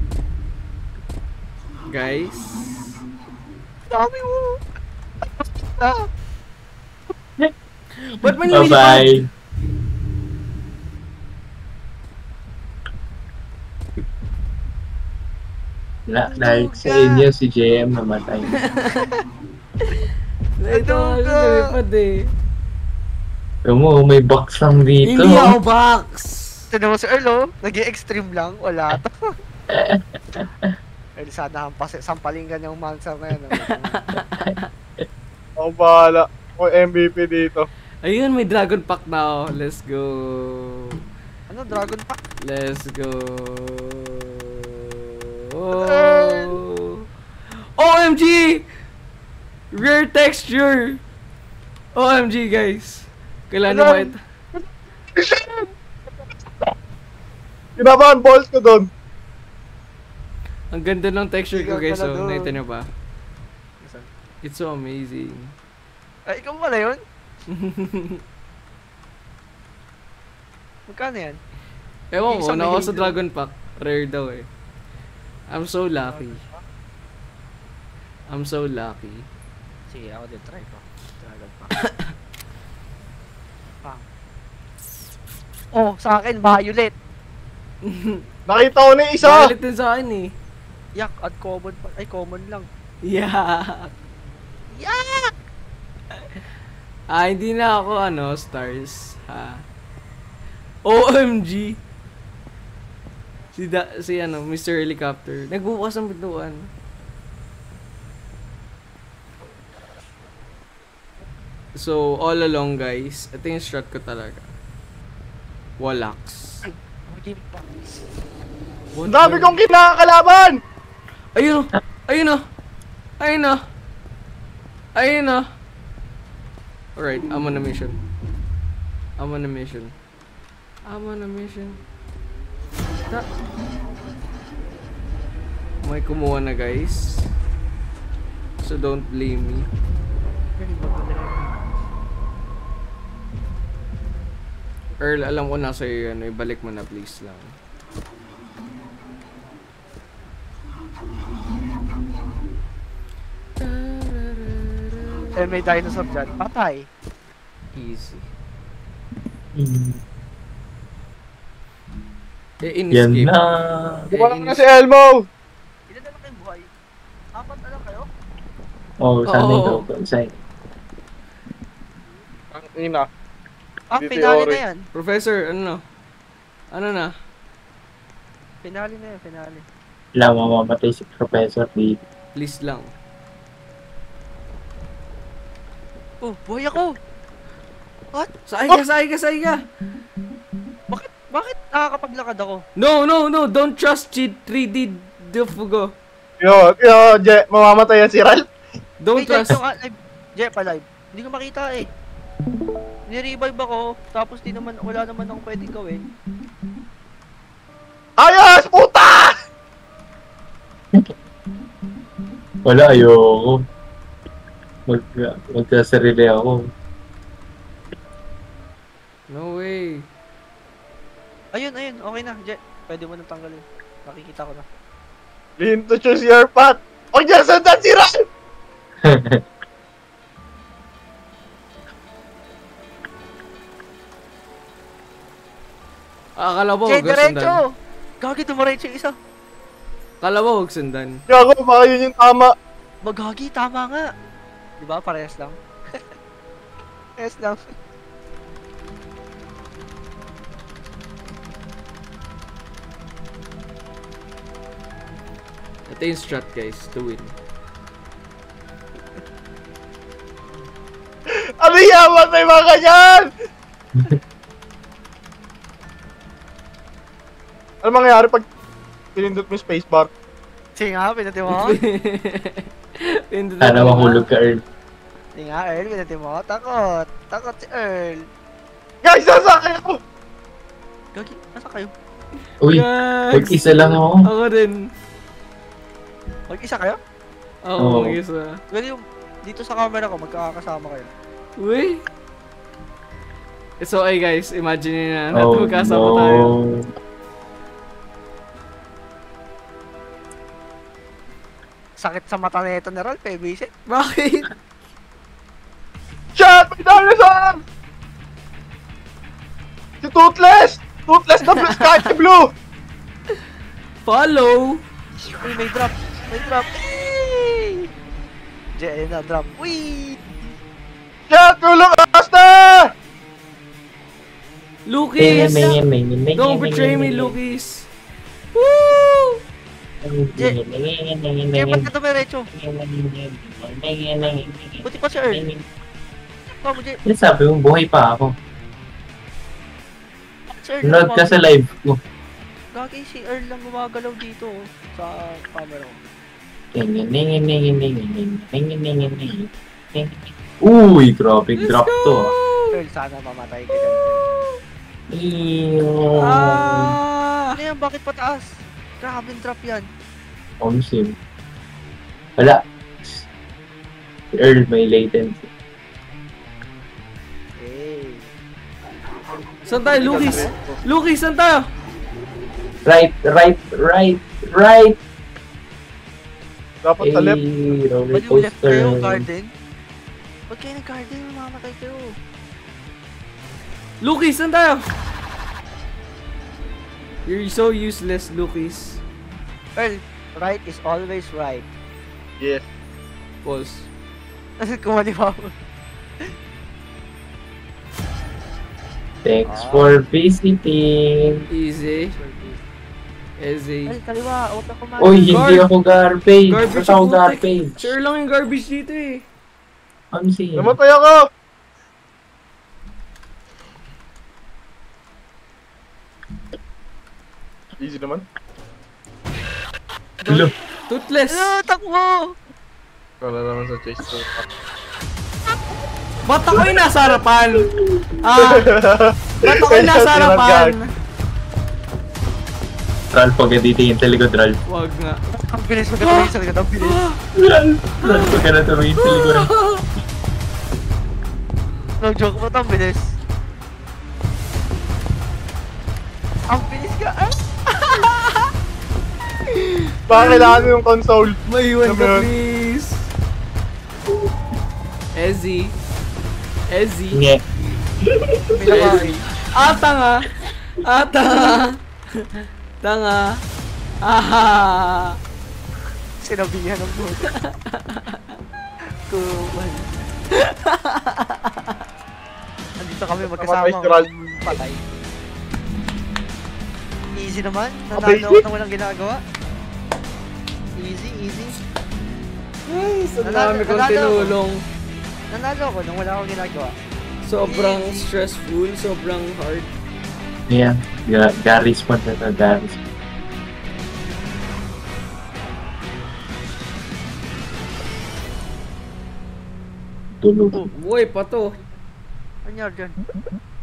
Guys. Dami mo. Ah, Ba't may lumilipad? Bye-bye. Na, dahil sa inyo si JM namatay. Ito nga lumilipad eh. Alam mo, may box lang dito. Hindi ako box. Tignan mo si Earl, oh. Nag-extreme lang. Wala to. Earl, sana hampas, sampalin ka niyang mansa na yan. oh. Ako bahala. Ako MVP dito. Ayun, may dragon pack na ako. Let's go. Ano, Dragon Pack? Let's go. Oh. OMG! Rare texture! OMG, guys. Kailangan nyo Ano? makita. Kinabahan balls ko doon. Ang ganda ng texture ko, guys. So, talaga. nakita nyo ba? It's so amazing. Ay, ikaw pala yun? Magkano yan? Ewan ko, nakuha sa. Dragon Pack. Rare daw eh. I'm so lucky. I'm so lucky. Sige, ako din, try ko. Dragon Pack. Pang. Oh, sa akin, violet. Nakita ko na yung isa. Violet din sa akin eh. Yak, at common pa. Ay, common lang. Yeah. Yak! Ah, hindi na ako ano, stars. Ha. OMG. Si da, si ano, Mr. Helicopter. Nagbukas ng pintuan. So, all along guys, ito yung strat ko talaga. Walax. Ang dami kong kinakalaban! Ayun oh! Ayun oh! Ayun oh! Ayun na. Alright, I'm on a mission. I'm on a mission. I'm on a mission. Ta May kumuha na guys. So don't blame me. Earl, alam ko na sa'yo yan. Ibalik mo na please lang. Eh, may dinosaur dyan. Patay. Easy. Hmm. Eh, Yan in-escape. na. Eh, Wala na in- si Elmo! Ilan na lang kayong buhay? Apat na lang kayo? Oh, sana Oo. ikaw. Sana. Ang ina. Ah, Ori. na yan. Professor, ano na? Ano na? Finale na yan, finale. Wala mamamatay si Professor dito. Please lang. Oh, buhay ako! Sakay ka, sakay ka, sakay ka! Bakit, bakit nakakapaglakad ako? No, no, no! Don't trust cheat 3D Dufugo. Yo, yo, Je, mamamatay yan si Ralph. Don't Wait, trust. yung live. Jeff, live. Hindi ko makita eh. Ni-revive ako, tapos di naman, wala naman akong pwedeng gawin. Ayos, puta! Wala, ayoko. Mag, magkasarili ako. No way. Ayun, ayun, okay na, Jeff. Pwede mo nang tanggalin. Nakikita ko na. Lean to choose your path. Huwag niya sundan si Ralph! Ah, akala mo huwag diretso! sundan. Gagi, dumiretso yung isa. Akala mo huwag sundan. Gago, baka yun yung tama. Magagi, tama nga. Di ba? Parehas lang. Parehas lang. Ito yung strat guys, to win. Ano yaman may mga ganyan? ano mangyayari pag pinindot mo yung spacebar? Sige nga, pinati mo. Pindot Sana na- mahulog ka, Earl. Sige nga, Earl, pinati mo. Takot. Takot si Earl. Guys, sasakay ako! Gagi, nasa kayo? Uy, mag-isa lang ako. Ako din. Mag-isa kayo? Oo. mag-isa. Well, yung dito sa camera ko, magkakasama kayo. Uy! It's okay guys, imagine nyo na natin Oh, magkasama no. tayo. Sakit sa mata na ito ni Ralph, eh, visit. Bakit? Shot! May dinosaur! Si Toothless! Toothless na blue sky blue! Follow! Uy, may drop. May drop. Eee! Ayun na, drop. Uy! Shot! Tulong Asta! Lucas! Don't betray me, Lucas! Je, Jer, ba't ka dumiretso? Buti pa si Earl. Ano mo, Jer? Yan sabi mo, buhay pa ako. Si Earl Load ka sa live ko. Gagi si Earl lang gumagalaw dito oh, sa camera ko. Uy, grabe drop to. Ah. Earl, sana mamatay ka dyan. Ew. Ah! Ano yan? Bakit pataas? Grabe yung drop yan. Omsim. Wala. Si Earl may latency. Hey. Saan tayo, Lucas? Lucas, saan tayo? Right, right, right, right. Dapat Eh, sa left. Ba't yung left kayo, garden? Ba't kayo nag-garden? Mamamatay kayo. Lucas, saan tayo? You're so useless, Lucas. Earl, right is always right. Yes. False. Kumali pa ako. Thanks Ah. for visiting. Easy. Easy. Earl, kaliwa. Huwag na kumain. Uy, hindi ako garbage. Garbage ako garbage? Sure lang yung garbage dito eh. Omsim. Namatay ako! Easy naman. Hello. Toothless. Ano, takbo! Wala naman sa chase ko. Ba't ako'y nasa harapan? Ah, ba't ako'y nasa harapan? Ralph, huwag ka titingin sa likod, Ralph. Wag nga. Ang bilis magkatingin sa likod, ang bilis. Ralph, Ralph, huwag ka na tumingin sa likod. No joke to, ang bilis. Baka kailangan mo yung console. Maiwan ka, please. Ezzy. Ezzy. Nge. Ezzy. Ah, tanga. Ah, tanga. tanga. Ah. Sinabihan ng buhay. Kuman. Andito kami magkasama. Patay. Easy naman. Nanalo ako nang walang ginagawa. Easy, easy. Ay, sa dami kong tinulong. Nanalo ako nang wala akong ginagawa. Sobrang stressful, sobrang hard. Yeah, Ga- Gary's point na to, Gary's. Tulog. Oh, Boy, pato. ano yun dyan?